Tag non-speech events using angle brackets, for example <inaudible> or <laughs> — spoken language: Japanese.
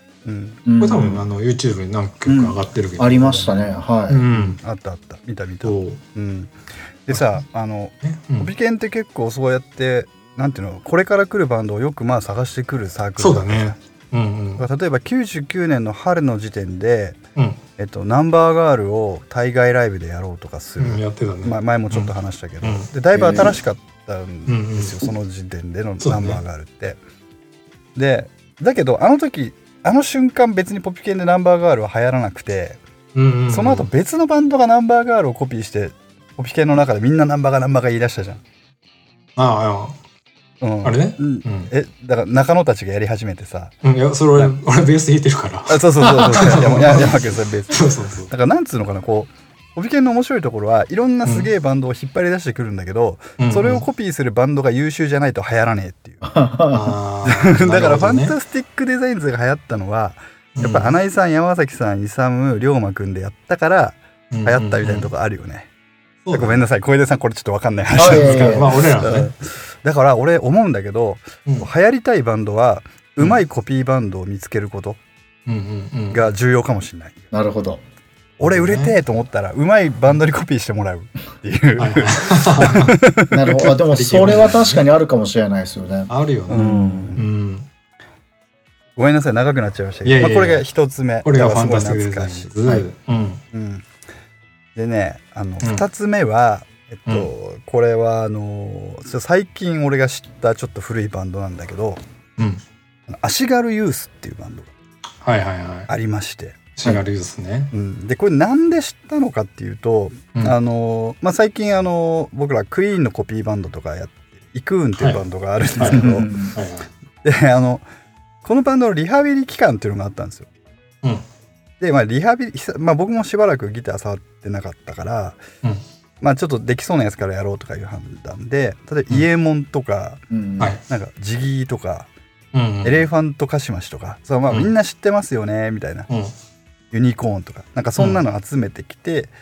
うんうんこれ多分あの YouTube に何曲か上がってるけど、ありましたねはうい、んあったあった見た見たそううんでさあのねうコんピケンって結構そうやってなんていうのこれから来るバンドをよくまあ探してくるサークルそうだったじゃんねうんうんだから例えば99年の春の時点で、うんえっと、ナンバーガールを対外ライブでやろうとかする、うんやってたね、まあ、前もちょっと話したけど、うんでだいぶ新しかったんうんうんですよ、その時点でのそうだナねンバーガールって。でだけどあの時あの瞬間別にポピケンでナンバーガールは流行らなくて、うんうんうんその後別のバンドがナンバーガールをコピーしてポピケンの中でみんなナンバーガーナンバーガー言い出したじゃん。あうんあれねうんあうんえだから中野たちがやり始めてさうんいやそれ俺俺ベース弾いてるからあ <laughs> そうそうそうそういやもうや山君それ別にそうそうそうだからなんつうのかなこうオビケンの面白いところはいろんなすげえバンドを引っ張り出してくるんだけど、うんうんそれをコピーするバンドが優秀じゃないと流行らねえって <laughs> いう、あ <laughs> ーだからファンなるタスティックデザインズが流行ったのはほやどっねぱ穴井さん山崎さん勇龍馬くんでやったからうん流行ったみたいなとこあるよね、そうだねごめんなさい小出さんこれちょっと分かんない話なんですけいやいやどまあ俺らはね、 <laughs> だから俺思うんだけどうん流行りたいバンドはうまいコピーバンドを見つけることうんうんうん、が重要かもしれないなるほど俺売れてえと思ったらうまいバンドにコピーしてもらうって <laughs> いう、はいはいなるほどあでもそれは確かにあるかもしれないですよねあるようね、んうんごめんなさい長くなっちゃいましたけどいやいやいやまあ、これが一つ目これがだフかァンらタすステごい懐かィックデザインしいズ。はいうん。うん、でねあの、二つ目はえっと、これはあのちょ最近俺が知ったちょっと古いバンドなんだけどうん。あの足軽ユースっていうバンドがはいはいはい。ありまして、シガルユースね。うん、でこれなんで知ったのかっていうと、うんあのまあ、最近あの僕らクイーンのコピーバンドとかやってイクーンっていうバンドがあるんですけど、うんはいはい。であのこのバンドのリハビリ期間っていうのがあったんですよ。うんで、まあ、リハビリ、久まあ、僕もしばらくギター触ってなかったから、うんまあちょっとできそうなやつからやろうとかいう判断で例えば「イエモン」とか、うんはい。なんか「ジギー」とかう「んうん。エレファントカシマシ」とか、そうまあ、うんみんな知ってますよねみたいなうん。 「ユニコーン」とかなんかそんなの集めてきて、